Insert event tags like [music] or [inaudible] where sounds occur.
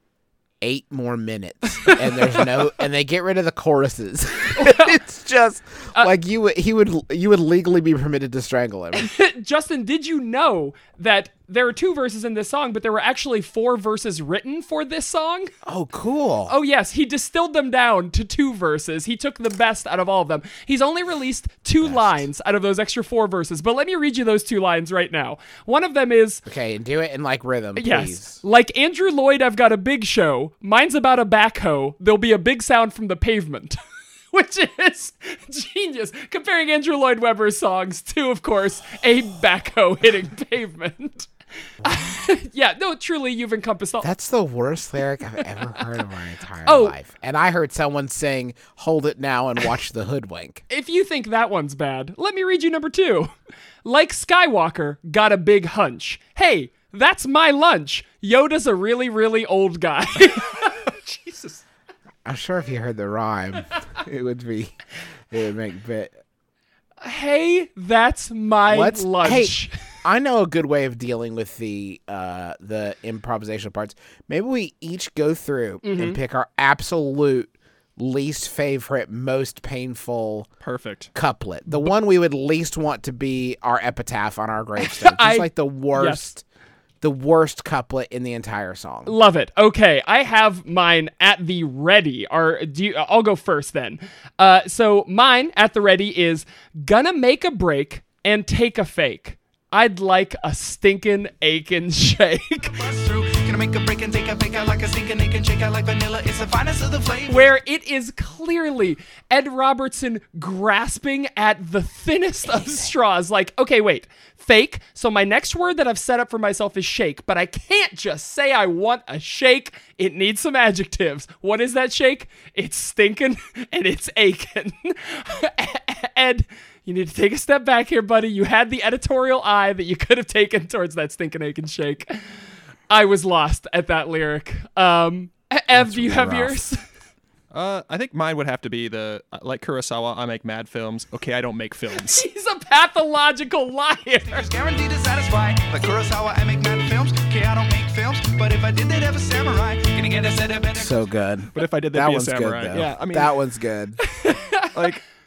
eight more minutes and there's no and they get rid of the choruses. [laughs] it's just like you would he would you would legally be permitted to strangle him. Justin, did you know that there are two verses in this song, but there were actually four verses written for this song? oh cool. Oh yes, he distilled them down to two verses. He took the best out of all of them. He's only released two lines out of those extra four verses. But let me read you those two lines right now. One of them is Okay, and do it in like rhythm, please. Yes. Like Andrew Lloyd, I've got a big show. Mine's about a backhoe. There'll be a big sound from the pavement. [laughs] Which is genius. Comparing Andrew Lloyd Webber's songs to, of course, a backhoe hitting [laughs] pavement. yeah, no, truly, you've encompassed all. That's the worst lyric I've ever heard in my entire Oh. life. And I heard someone sing "Hold it now" and watch the hoodwink. if you think that one's bad, let me read you number two. Like Skywalker, got a big hunch. Hey, that's my lunch. Yoda's a really, really old guy. [laughs] I'm sure if you heard the rhyme, it would be it would make bit. hey, that's my What's lunch. Hey, I know a good way of dealing with the uh, the improvisational parts. Maybe we each go through Mm-hmm. and pick our absolute least favorite, most painful Perfect. couplet. The one we would least want to be our epitaph on [laughs] our gravestone. Just I- like the worst, the worst couplet in the entire song. Love it. Okay, I have mine at the ready. Or do you, I'll go first then. Uh, so mine at the ready is gonna make a break and take a fake. I'd like a stinkin' achin' [laughs] shake. Bust through. Gonna make a break and take a fake. I like a stinking and shake. I like vanilla. It's the finest of the flavor. where it is clearly Ed Robertson grasping at the thinnest of straws. Like, okay, wait, fake. So my next word that I've set up for myself is shake, but I can't just say I want a shake. It needs some adjectives. What is that shake? It's stinking [laughs] and it's aching. [laughs] Ed. You need to take a step back here, buddy. You had the editorial eye that you could have taken towards that stinking aching shake. I was lost at that lyric. Um, Ev, do you have rough. yours? Uh, I think mine would have to be the uh, like Kurosawa. I make mad films. Okay, I don't make films. [laughs] He's a pathological liar. There's guaranteed to satisfy. Like Kurosawa, I make mad films. Okay, I don't make films. But if I did, they'd have a samurai. Gonna get a set of better. So good. But if I did, that'd that be a one's good [laughs] samurai. though. yeah, I mean that one's good. like